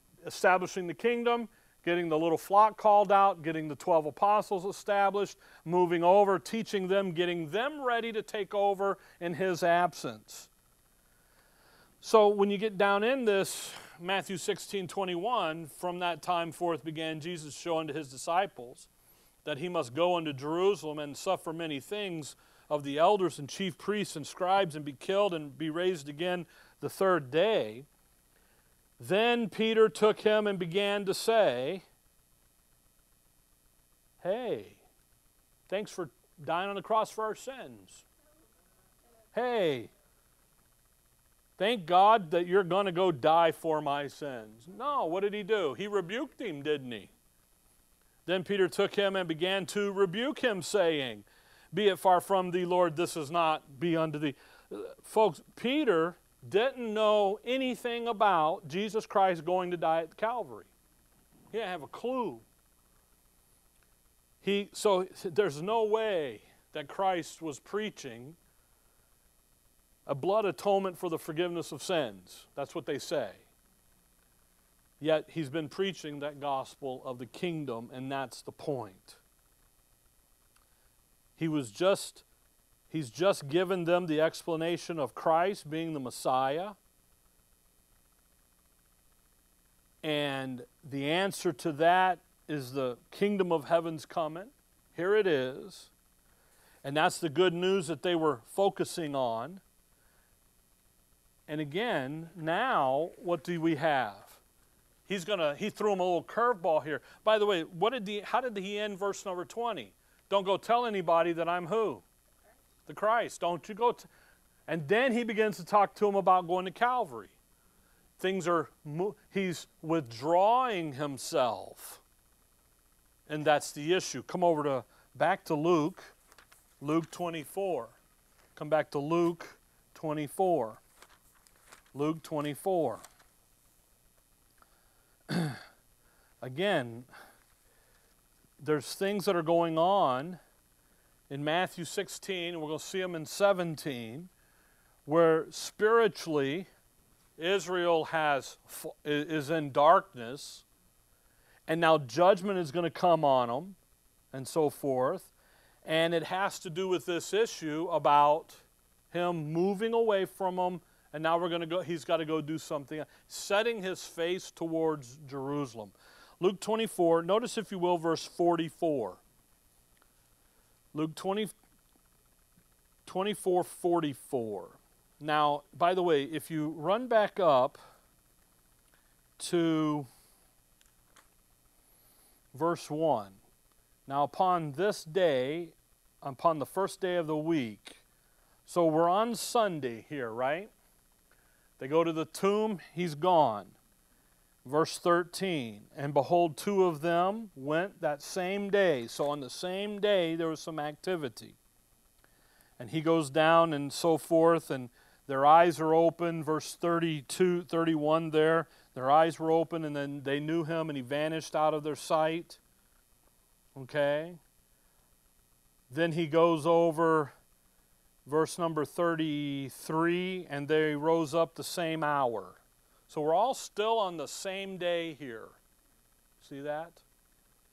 establishing the kingdom, getting the little flock called out, getting the 12 apostles established, moving over, teaching them, getting them ready to take over in his absence. So when you get down in this, Matthew 16 21, from that time forth began Jesus showing to his disciples that he must go unto Jerusalem and suffer many things of the elders and chief priests and scribes and be killed and be raised again the third day. Then Peter took him and began to say, Hey, thanks for dying on the cross for our sins. Hey, Thank God that you're going to go die for my sins. No, what did he do? He rebuked him, didn't he? Then Peter took him and began to rebuke him, saying, Be it far from thee, Lord, this is not be unto thee. Folks, Peter didn't know anything about Jesus Christ going to die at Calvary. He didn't have a clue. He, so there's no way that Christ was preaching a blood atonement for the forgiveness of sins. That's what they say. Yet he's been preaching that gospel of the kingdom, and that's the point. He was just, he's just given them the explanation of Christ being the Messiah. And the answer to that is the kingdom of heaven's coming. Here it is. And that's the good news that they were focusing on. And again, now what do we have? He's gonna he threw him a little curveball here. By the way, what did he how did he end verse number 20? Don't go tell anybody that I'm who? The Christ. Don't you go t-. and then he begins to talk to him about going to Calvary. Things are he's withdrawing himself. And that's the issue. Come over to back to Luke, Luke 24. Come back to Luke 24. Luke 24. Again, there's things that are going on in Matthew 16, and we're going to see them in 17, where spiritually Israel has is in darkness, and now judgment is going to come on them, and so forth. And it has to do with this issue about him moving away from them, and now we're going to go. He's got to go do something, setting his face towards Jerusalem. Luke 24. Notice, if you will, verse 44. Luke 20, 24, 44. Now, by the way, if you run back up to verse 1, now upon this day, upon the first day of the week, so we're on Sunday here, right? They go to the tomb, he's gone. Verse 13, and behold, two of them went that same day. So on the same day, there was some activity. And he goes down and so forth, and their eyes are open. Verse 32, 31 there. Their eyes were open, and then they knew him, and he vanished out of their sight. Okay? Then he goes over verse number 33 and they rose up the same hour. So we're all still on the same day here. See that?